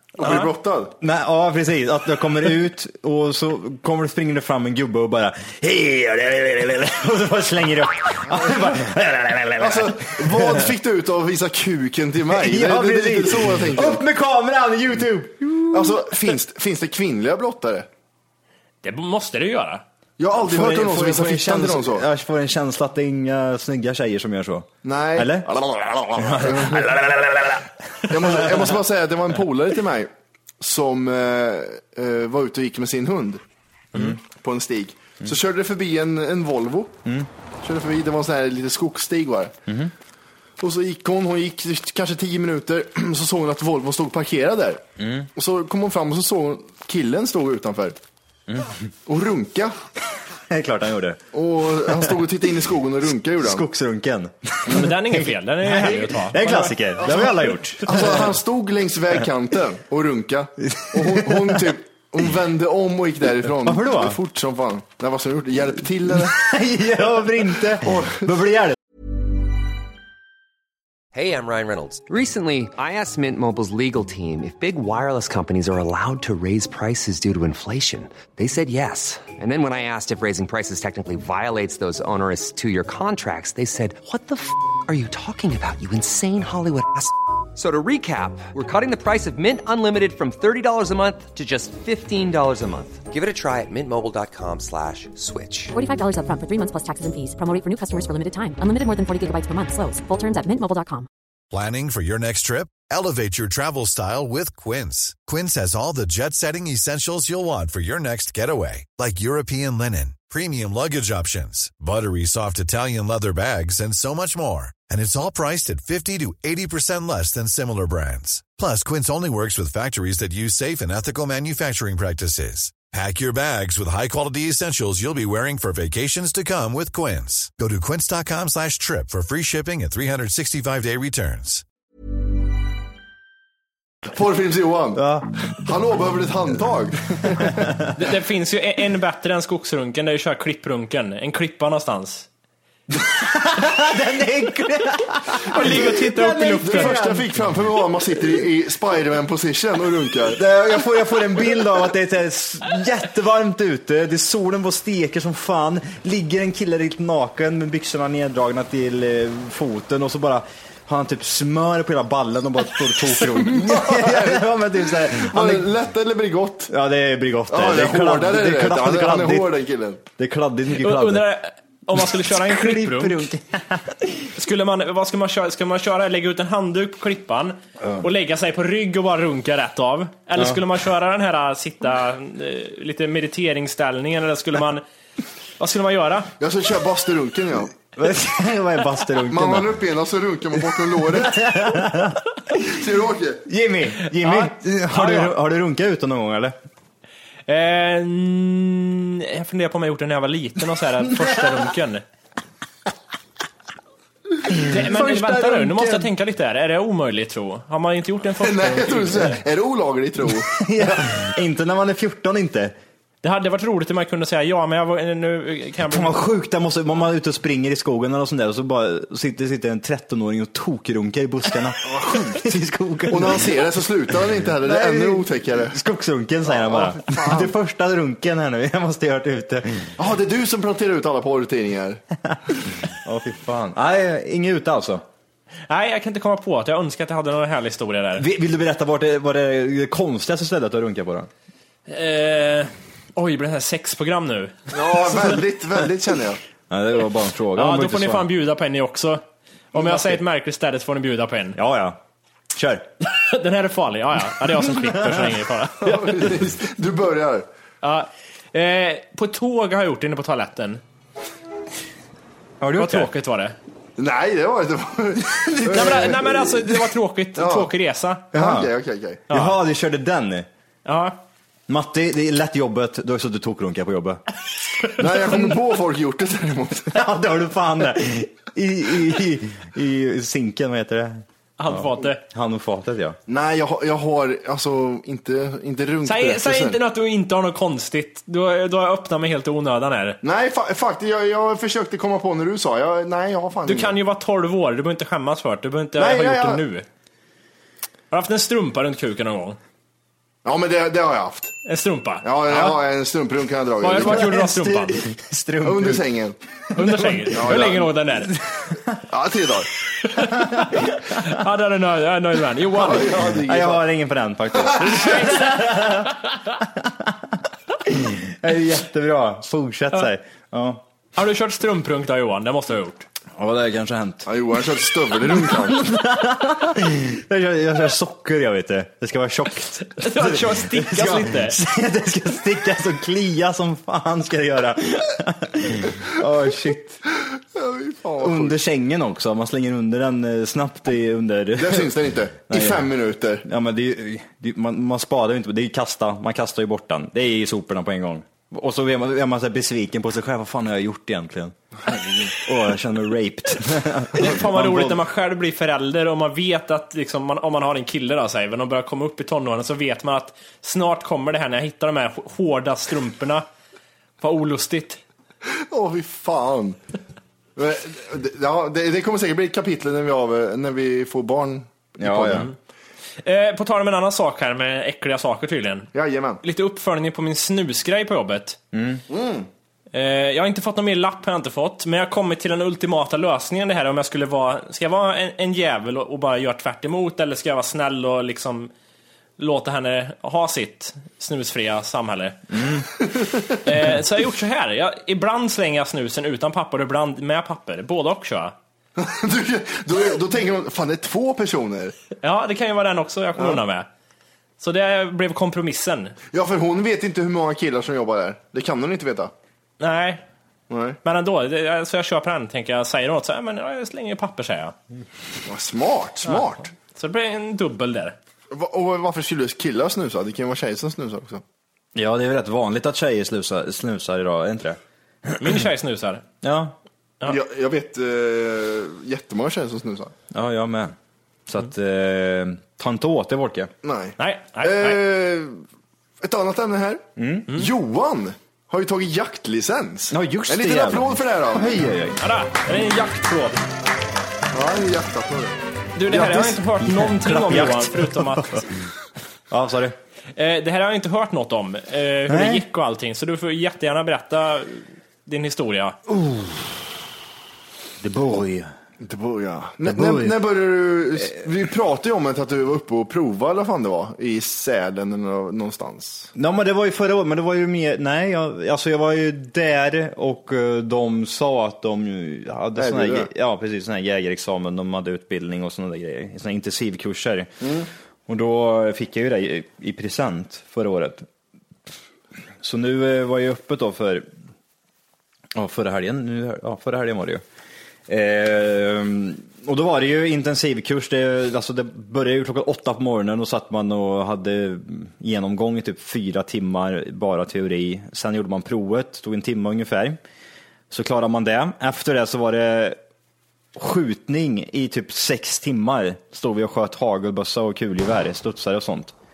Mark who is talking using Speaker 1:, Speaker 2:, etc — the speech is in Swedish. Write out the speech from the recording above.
Speaker 1: Och blir blottad.
Speaker 2: Nej, ja, precis. Att jag kommer ut och så kommer det springande fram en gubbe och bara hej och så bara slänger upp. Ja, det bara-
Speaker 1: Alltså, vad fick du ut av att visa kuken till mig?
Speaker 2: Ja,
Speaker 1: det, det, det, det är
Speaker 2: precis.
Speaker 1: så jag tänker.
Speaker 2: Upp med kameran, Youtube!
Speaker 1: Alltså, finns, finns det kvinnliga blottare?
Speaker 3: Det måste det ju göra.
Speaker 1: Jag har aldrig hört om någon som visar fittan till någon så.
Speaker 2: Jag får en känsla att det är inga snygga tjejer som gör så.
Speaker 1: Nej.
Speaker 2: Eller?
Speaker 1: Jag måste, jag måste bara säga att det var en polare till mig som eh, eh, var ute och gick med sin hund mm, på en stig. Så körde det förbi en, en Volvo. Körde förbi, det var en sån här liten skogsstig var det. Och så gick hon, hon gick kanske tio minuter, så såg hon att Volvo stod parkerad där. Och så kom hon fram och så såg hon killen stod utanför. Och runka.
Speaker 2: Det är klart han gjorde.
Speaker 1: Och han stod och tittade in i skogen och runka gjorde han.
Speaker 2: Skogsrunken.
Speaker 3: Men den är inget fel, den är härlig att ta.
Speaker 2: Det är en klassiker. Det har vi alla gjort.
Speaker 1: Alltså han stod längs vägkanten och runka Och hon, hon typ, hon vände om och gick därifrån.
Speaker 2: Varför då?
Speaker 1: Fort som fan. Nej, vad som gjort? Hjälp till eller?
Speaker 2: Nej, varför inte? Då blir det
Speaker 4: Hey, I'm Ryan Reynolds. Recently, I asked Mint Mobile's legal team if big wireless companies are allowed to raise prices due to inflation. They said yes. And then when I asked if raising prices technically violates those onerous two year contracts, they said, What the f are you talking about, you insane Hollywood ass? f- So to recap, we're cutting the price of Mint Unlimited from $30 a month to just $15 a month. Give it a try at mintmobile.com slash switch.
Speaker 5: $45 upfront for three months plus taxes and fees. Promo rate for new customers for limited time. Unlimited more than 40 gigabytes per month. Slows. Full terms at mintmobile.com.
Speaker 6: Planning for your next trip? Elevate your travel style with Quince. Quince has all the jet setting essentials you'll want for your next getaway, like European linen, premium luggage options, buttery soft Italian leather bags, and so much more. And it's all priced at 50 to 80% less than similar brands. Plus, Quince only works with factories that use safe and ethical manufacturing practices. Pack your bags with high-quality essentials you'll be wearing for vacations to come with Quince. Go to quince.com slash trip for free shipping and 365-day returns.
Speaker 1: Porrfilms-Johan.
Speaker 2: Ja.
Speaker 1: Hallå, behöver du ett handtag?
Speaker 3: Det, det finns ju en en bättre än skogsrunken, det är ju köra klipprunken. En klippa någonstans. Och ligga och titta upp i
Speaker 1: Det
Speaker 3: luften.
Speaker 1: första jag fick framför mig var att man sitter i, i Spiderman position och runkar.
Speaker 2: Det- Jag får, jag får en bild av att det är så här s- jättevarmt ute, det är solen på steker som fan, ligger en kille helt naken med byxorna neddragna till eh, foten och så bara har han typ smör på hela ballen och bara står och tokrunt. ja, men typ så här,
Speaker 1: Var
Speaker 2: han
Speaker 1: det
Speaker 2: är,
Speaker 1: lätt eller Bregott?
Speaker 2: ja det är brigott
Speaker 1: Ja, det är hårdare.
Speaker 2: kladdigt,
Speaker 1: Det är
Speaker 2: kladdigt,
Speaker 1: Han är- han är
Speaker 2: kladdigt.
Speaker 1: hård den killen.
Speaker 2: Det är kladdigt, mycket
Speaker 3: Jag
Speaker 2: kladdigt.
Speaker 3: Undrar om man skulle köra en klipprunk.
Speaker 2: Klipprunk.
Speaker 3: Skulle man, vad ska man köra? Ska man köra, lägga ut en handduk på klippan och lägga sig på rygg och bara runka rätt av? Eller skulle man köra den här sitta, eh, lite mediteringsställningen eller skulle man, vad skulle man göra?
Speaker 1: Jag ska köra basturunken ja.
Speaker 2: Vad är basturunken
Speaker 1: Man håller
Speaker 2: då?
Speaker 1: upp benen så runkar man bortom låret. Ser du Åke?
Speaker 2: Jimmy, Jimmy,
Speaker 3: Ja.
Speaker 2: har, du,
Speaker 3: Ja, ja.
Speaker 2: har du runkat ute någon gång eller?
Speaker 3: Eh, mm, jag funderar på om jag gjort det när jag var liten och så här, första runken. Det, men
Speaker 2: Första
Speaker 3: vänta nu, nu måste
Speaker 2: runken.
Speaker 3: jag tänka lite här. Är det omöjligt tro? Har man inte gjort en första
Speaker 1: Nej, jag tror
Speaker 3: runken?
Speaker 1: du säger, är det olagligt tro?
Speaker 2: inte när man är 14 inte.
Speaker 3: Det hade varit roligt om jag kunde säga ja, men jag var, nu kan jag
Speaker 2: Fan
Speaker 3: bli...
Speaker 2: vad sjukt, där måste, om man är ute och springer i skogen eller något sånt där och så bara sitter, sitter en 13-åring och tokrunkar i buskarna. I skogen.
Speaker 1: Och när han ser det så slutar han inte heller, det är
Speaker 2: Nej.
Speaker 1: ännu otäckare.
Speaker 2: Skogsrunken säger han bara.
Speaker 1: Ja, fan. Mm.
Speaker 2: det är första runken här nu, jag måste göra det ute.
Speaker 1: Jaha, det är du som planterar ut alla porrtidningar.
Speaker 2: Ja fy fan. Nej, inget ute alltså.
Speaker 3: Nej, jag kan inte komma på att jag önskar att jag hade någon härlig historia där.
Speaker 2: Vill, vill du berätta vart det, vad det är det konstigaste stället du har runkat på då?
Speaker 3: Eh, oj, blir det här sexprogram nu?
Speaker 1: Ja, väldigt, väldigt känner jag.
Speaker 2: Ja, det var bara en fråga.
Speaker 3: Ja,
Speaker 2: Man
Speaker 3: då
Speaker 2: inte
Speaker 3: får ni
Speaker 2: svara.
Speaker 3: fan bjuda på en ni också. Om jag säger ett märkligt ställe så får ni bjuda på en.
Speaker 2: Ja, ja. Kör.
Speaker 3: Den här är farlig, ja ja. ja det är jag som klipper så länge det är fara.
Speaker 1: Ja, precis. Du börjar.
Speaker 3: Ja. Eh, på tåg har jag gjort det inne på toaletten.
Speaker 2: Har du
Speaker 3: Vad tråkigt var det.
Speaker 1: Nej, det var inte...
Speaker 3: Nej men, nej, men alltså, det var tråkigt.
Speaker 1: Ja.
Speaker 3: Tråkig resa.
Speaker 1: Okej, okej, okej.
Speaker 2: Jaha, du körde den.
Speaker 3: Ja.
Speaker 2: Matti, det är lätt jobbet. Du har ju suttit och tokrunkat på jobbet.
Speaker 1: Nej, jag kommer på folk gjort det däremot.
Speaker 2: Ja, det har du fan det. I, i, i, I sinken, vad heter det?
Speaker 3: Handfatet.
Speaker 2: Ja. Handfatet, ja.
Speaker 1: Nej, jag, har- jag har alltså inte, inte
Speaker 3: Säg,
Speaker 1: runkberättelser.
Speaker 3: säg inte något du inte har något konstigt. Du har, du har öppnat mig helt i onödan här.
Speaker 1: Nej, fa- faktiskt. Jag, jag försökte komma på när du sa. Jag, nej, jag har fan
Speaker 3: Du
Speaker 1: ingen.
Speaker 3: kan ju vara 12 år, du behöver inte skämmas för det. Du behöver inte
Speaker 1: Mm. Nej,
Speaker 3: ha
Speaker 1: nej,
Speaker 3: gjort
Speaker 1: jag-
Speaker 3: det nu. Har du haft en strumpa runt kuken någon gång?
Speaker 1: Ja, men det, det har jag haft.
Speaker 3: En strumpa?
Speaker 1: Ja, jag har en strumprunk kan jag dra.
Speaker 3: Vad- vad gjorde du av strumpan?
Speaker 2: Strump.
Speaker 1: Under sängen.
Speaker 3: Under sängen?
Speaker 1: Ja,
Speaker 3: Hur
Speaker 1: ja.
Speaker 3: länge låg den där?
Speaker 1: Ja, tre dagar.
Speaker 3: Ja, den är nöjd, jag är nöjd med den. Johan?
Speaker 1: Ja, det är
Speaker 2: Nej,
Speaker 1: inget
Speaker 2: jag
Speaker 1: fan.
Speaker 2: har ingen på den faktiskt. det är jättebra. Fortsätt säg. Ja.
Speaker 3: Har du kört strumprunk då Johan? Det måste du ha gjort.
Speaker 2: ja, det har kanske hänt.
Speaker 1: Ja, Johan kör stövelrunk. han.
Speaker 2: Jag kör, jag kör socker, jag vet det. Det ska vara tjockt.
Speaker 3: Du har kört stickas lite.
Speaker 2: det ska stickas och klia som fan ska det göra. Åh shit.
Speaker 1: Ja, fy fan vad sjukt.
Speaker 2: Under sängen också, man slänger under den eh, snabbt i under...
Speaker 1: Där syns den inte. I
Speaker 2: Nej, ja.
Speaker 1: fem minuter.
Speaker 2: Ja, men det är, ju- det, är- man, man sparar ju inte, det är ju kasta, man kastar ju bort den. Det är i soporna på en gång. Och så är man, är man så här besviken på sig själv, vad fan har jag gjort egentligen? Åh, jag känner mig raped.
Speaker 3: Det är fan vad
Speaker 2: Man
Speaker 3: roligt
Speaker 2: våld-
Speaker 3: när man själv blir förälder och man vet att liksom, man, om man har en kille då, säger vi, de börjar komma upp i tonåren så vet man att snart kommer det här när jag hittar de här h- hårda strumporna. Vad olustigt.
Speaker 1: Åh, fy fan. Men, det- Eh, Ja, det, det kommer säkert bli ett kapitel när vi, har, eh, när vi får barn. i
Speaker 2: Ja, ja.
Speaker 1: podden.
Speaker 3: Eh, på tal om en annan sak här med äckliga saker tydligen.
Speaker 1: Jajamän.
Speaker 3: Lite uppföljning på min snusgrej på jobbet. Eh, jag har inte fått någon mer lapp, har jag inte fått. Men jag har kommit till den ultimata lösningen det här om jag skulle vara, ska jag vara en, en jävel och, och bara göra tvärt emot eller ska jag vara snäll och liksom låta henne ha sitt snusfria samhälle? eh, så jag har gjort så här, jag, ibland slänger jag snusen utan papper och ibland med papper. Både och kör jag.
Speaker 1: Du, då, då tänker man, fan det är två personer.
Speaker 3: Ja, det kan ju vara den också jag kommer undan med. Så det blev kompromissen.
Speaker 1: Ja, för hon vet inte hur många killar som jobbar där. Det kan hon inte veta.
Speaker 3: Nej,
Speaker 1: Nej.
Speaker 3: men ändå. Det, så jag köper den, tänker jag. Säger något så här, men jag slänger i papper, säger jag.
Speaker 1: Vad Smart, smart.
Speaker 3: Så det blir en dubbel där.
Speaker 1: Va- Och varför skulle killar snusa? Det kan ju vara tjejer som snusar också.
Speaker 2: Ja, det är väl rätt vanligt att tjejer snusar, snusar idag, är det inte det?
Speaker 3: Min tjej snusar.
Speaker 2: Ja,
Speaker 1: Jag, jag vet eh, jättemånga tjejer som snusar.
Speaker 2: ja jag med. Så att, eh, ta inte åt det Wolke.
Speaker 1: Nej.
Speaker 3: Nej, nej, nej. Mm.
Speaker 1: Eh, ett annat ämne här. Johan har ju tagit jaktlicens.
Speaker 2: Ja, just
Speaker 1: en
Speaker 2: det,
Speaker 1: liten
Speaker 2: jävlar.
Speaker 1: applåd för det här då.
Speaker 2: Oj, oj, oj.
Speaker 3: Ja, där. det är en jaktfråd.
Speaker 1: Ja, en jaktapplåd.
Speaker 3: Du, det här har jag
Speaker 1: Grattis.
Speaker 3: inte hört någonting om
Speaker 2: Klappjakt.
Speaker 3: Johan, förutom att... Eh,
Speaker 2: Ja, sorry.
Speaker 3: det här har jag inte hört något om, eh, hur det
Speaker 2: Nej.
Speaker 3: gick och allting. Så du får jättegärna berätta din historia.
Speaker 2: Det börjar.
Speaker 1: Det börjar. När,
Speaker 2: börjar.
Speaker 1: när, när började du? Vi pratade ju om det, att du var uppe och provade eller vad fan det var. I Sälen eller nå- någonstans.
Speaker 2: Ja men det var ju förra året, men det var ju mer, nej jag, alltså jag var ju där och eh, de sa att de ju hade
Speaker 1: Nej,
Speaker 2: sån här,
Speaker 1: det är
Speaker 2: jä-
Speaker 1: det.
Speaker 2: ja precis, sån här jägarexamen, de hade utbildning och såna där grejer, såna här intensivkurser. Och då fick jag ju det i, i present förra året. Så nu eh, var jag öppet då för, ja förra helgen, nu, ja förra helgen var det ju. Ehm, och då var det ju intensivkurs, det, alltså det började ju klockan åtta på morgonen och satt man och hade genomgång i typ fyra timmar, bara teori. Sen gjorde man provet, tog en timme ungefär. Så klarade man det. Efter det så var det skjutning i typ sex timmar. Stod vi och sköt hagelbössa och kulgevär, studsare och sånt.